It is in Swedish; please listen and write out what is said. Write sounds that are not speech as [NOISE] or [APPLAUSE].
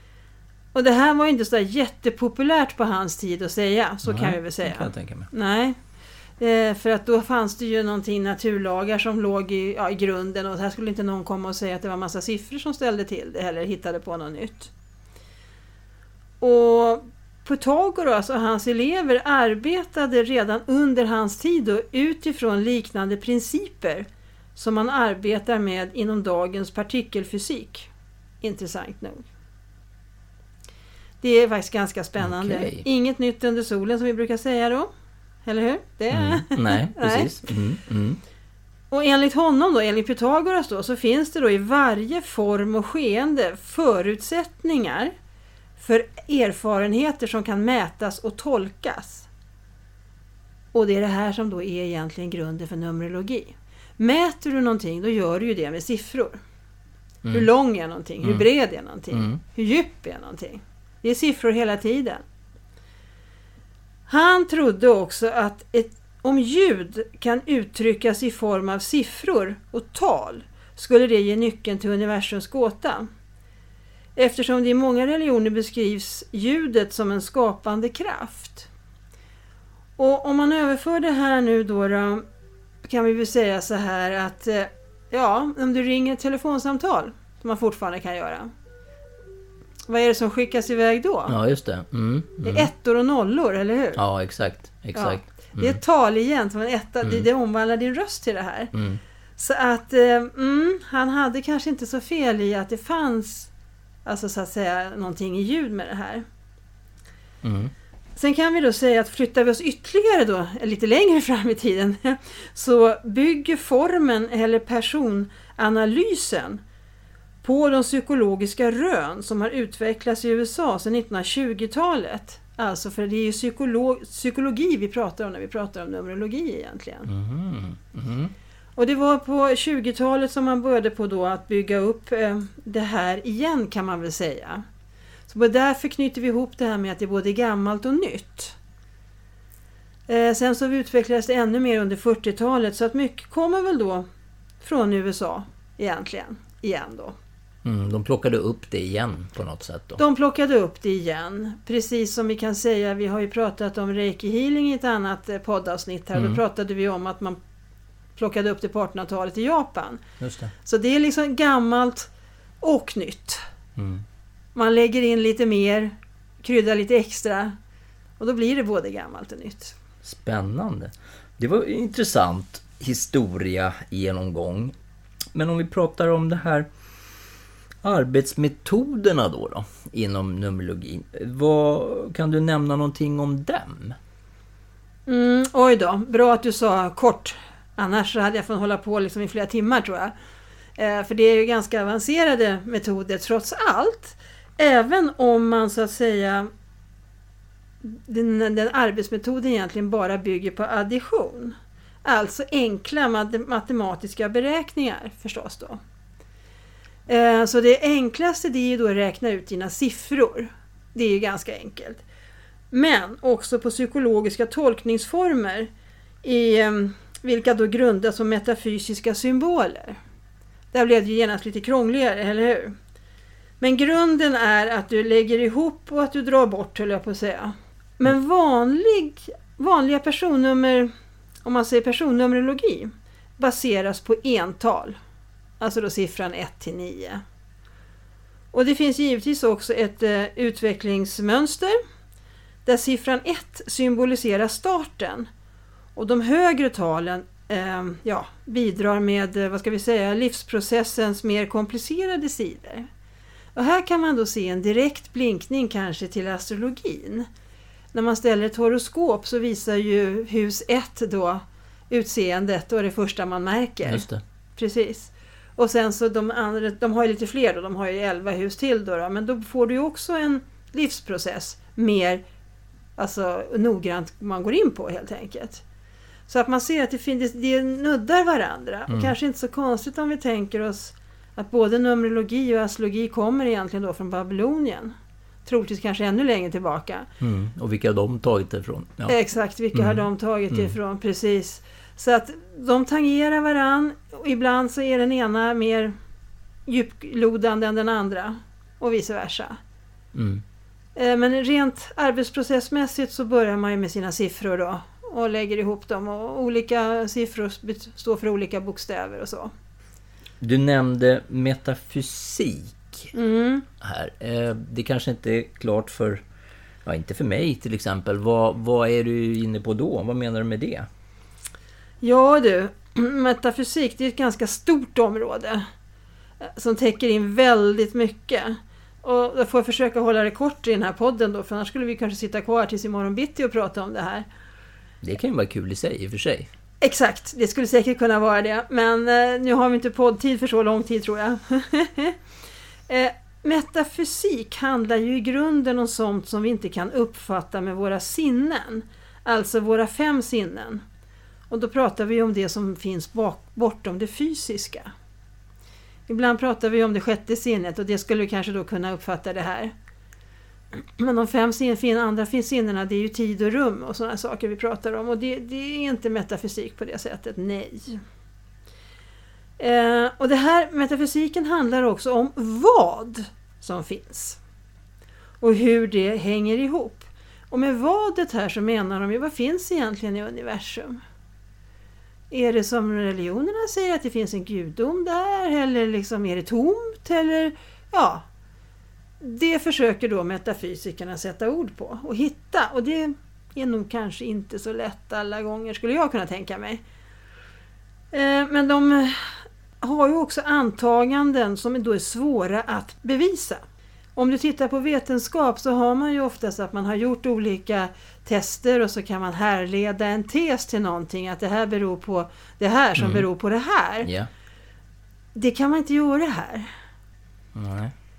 Och det här var ju inte så jättepopulärt på hans tid att säga, så kan Nej, vi väl säga. kan jag tänka mig. Nej. Eh, för att då fanns det ju någonting naturlagar som låg i, ja, i grunden och här skulle inte någon komma och säga att det var massa siffror som ställde till det eller hittade på något nytt. Och Pythagoras och hans elever arbetade redan under hans tid då utifrån liknande principer som man arbetar med inom dagens partikelfysik. Intressant nog. Det är faktiskt ganska spännande. Okej. Inget nytt under solen som vi brukar säga då. Eller hur? Det Mm. [LAUGHS] Nej, Nej. precis. Mm, mm. Och enligt honom då, enligt Pythagoras då, så finns det då i varje form och skeende förutsättningar för erfarenheter som kan mätas och tolkas. Och det är det här som då är egentligen grunden för Numerologi. Mäter du någonting, då gör du ju det med siffror. Hur Mm. lång är någonting? Hur Mm. bred är någonting? Mm. Hur djup är någonting? Det är siffror hela tiden. Han trodde också att ett, om ljud kan uttryckas i form av siffror och tal skulle det ge nyckeln till universums gåta. Eftersom det i många religioner beskrivs ljudet som en skapande kraft. Och om man överför det här nu då, då kan vi väl säga så här att eh, ja, om du ringer ett telefonsamtal som man fortfarande kan göra. Vad är det som skickas iväg då? Ja, just det. Mm, Det mm. är ettor och nollor, eller hur? Ja, exakt. Exakt. Det är ett tal igen, som en etta. Det, det omvandlar din röst till det här. Mm. Så att eh, mm, han hade kanske inte så fel i att det fanns alltså så att säga någonting i ljud med det här. Mm. Sen kan vi då säga att flyttar vi oss ytterligare då, lite längre fram i tiden, [LAUGHS] så bygger formen eller personanalysen på de psykologiska rön som har utvecklats i USA sedan 1920-talet. Alltså för det är ju psykolog, psykologi vi pratar om när vi pratar om numerologi egentligen. Mhm. Mhm. Och det var på 20-talet som man började på då att bygga upp eh, det här igen kan man väl säga. Så därför knyter vi ihop det här med att det är både gammalt och nytt. Eh, sen så utvecklades det ännu mer under 40-talet så att mycket kommer väl då från USA egentligen. Igen då. Mm, de plockade upp det igen på något sätt då. De plockade upp det igen. Precis som vi kan säga, vi har ju pratat om reiki healing i ett annat eh, poddavsnitt här. Mm. Då pratade vi om att man plockade upp det på 1800-talet i Japan. Just det. Så det är liksom gammalt och nytt. Mm. Man lägger in lite mer, kryddar lite extra och då blir det både gammalt och nytt. Spännande. Det var en intressant historia genomgång. Men om vi pratar om det här Arbetsmetoderna då, då inom numerologin. Vad, kan du nämna någonting om dem? Mm, oj då, bra att du sa kort. Annars hade jag fått hålla på liksom i flera timmar tror jag. Eh, för det är ju ganska avancerade metoder trots allt. Även om man så att säga den, den arbetsmetoden egentligen bara bygger på addition. Alltså enkla matematiska beräkningar förstås då. Eh, så det enklaste det är ju då att räkna ut dina siffror. Det är ju ganska enkelt. Men också på psykologiska tolkningsformer i, eh, vilka då grundas som metafysiska symboler. Där blev det genast lite krångligare, eller hur? Men grunden är att du lägger ihop och att du drar bort, höll jag på att säga. Men vanlig, vanliga personnummer, om man säger personnumerologi, baseras på ental. Alltså då siffran 1 till 9. Och det finns givetvis också ett eh, utvecklingsmönster där siffran 1 symboliserar starten och de högre talen eh, ja, bidrar med eh, vad ska vi säga, livsprocessens mer komplicerade sidor. Och här kan man då se en direkt blinkning kanske till astrologin. När man ställer ett horoskop så visar ju hus 1 då utseendet och det första man märker. Precis. Och sen så de andra, de har ju lite fler då, de har ju 11 hus till då, då men då får du ju också en livsprocess mer alltså, noggrant man går in på helt enkelt. Så att man ser att det, finns, det nuddar varandra. Mm. Och kanske inte så konstigt om vi tänker oss att både numerologi och astrologi kommer egentligen då från Babylonien. Troligtvis kanske ännu längre tillbaka. Mm. Och vilka har de tagit ifrån? Ja. Exakt, vilka mm. har de tagit mm. ifrån? Precis. Så att de tangerar varann. Och ibland så är den ena mer djuplodande än den andra. Och vice versa. Mm. Eh, men rent arbetsprocessmässigt så börjar man ju med sina siffror då. Och lägger ihop dem och olika siffror står för olika bokstäver och så. Du nämnde metafysik mm. här. Eh, det kanske inte är klart för, ja inte för mig till exempel. Vad, vad är du inne på då? Vad menar du med det? Ja du, [CLEARS THROAT] metafysik det är ett ganska stort område. Eh, som täcker in väldigt mycket. Och jag får försöka hålla det kort i den här podden då, för annars skulle vi kanske sitta kvar tills imorgon bitti och prata om det här. Det kan ju vara kul i sig, i och för sig. Exakt, det skulle säkert kunna vara det. Men eh, nu har vi inte poddtid för så lång tid tror jag. [LAUGHS] eh, metafysik handlar ju i grunden om sånt som vi inte kan uppfatta med våra sinnen. Alltså våra fem sinnen. Och då pratar vi om det som finns bak, bortom det fysiska. Ibland pratar vi om det sjätte sinnet och det skulle vi kanske då kunna uppfatta det här. Men de fem sin, andra sinnena det är ju tid och rum och sådana saker vi pratar om och det, det är inte metafysik på det sättet, nej. Eh, och det här metafysiken handlar också om vad som finns. Och hur det hänger ihop. Och med vadet här så menar de ju, vad finns egentligen i universum? Är det som religionerna säger att det finns en gudom där? Eller liksom är det tomt? Eller ja, det försöker då metafysikerna sätta ord på och hitta. Och det är nog kanske inte så lätt alla gånger skulle jag kunna tänka mig. Eh, men de har ju också antaganden som då är svåra att bevisa. Om du tittar på vetenskap så har man ju oftast att man har gjort olika tester och så kan man härleda en tes till någonting. Att det här beror på det här som mm. beror på det här. Yeah. Det kan man inte göra här. Nej.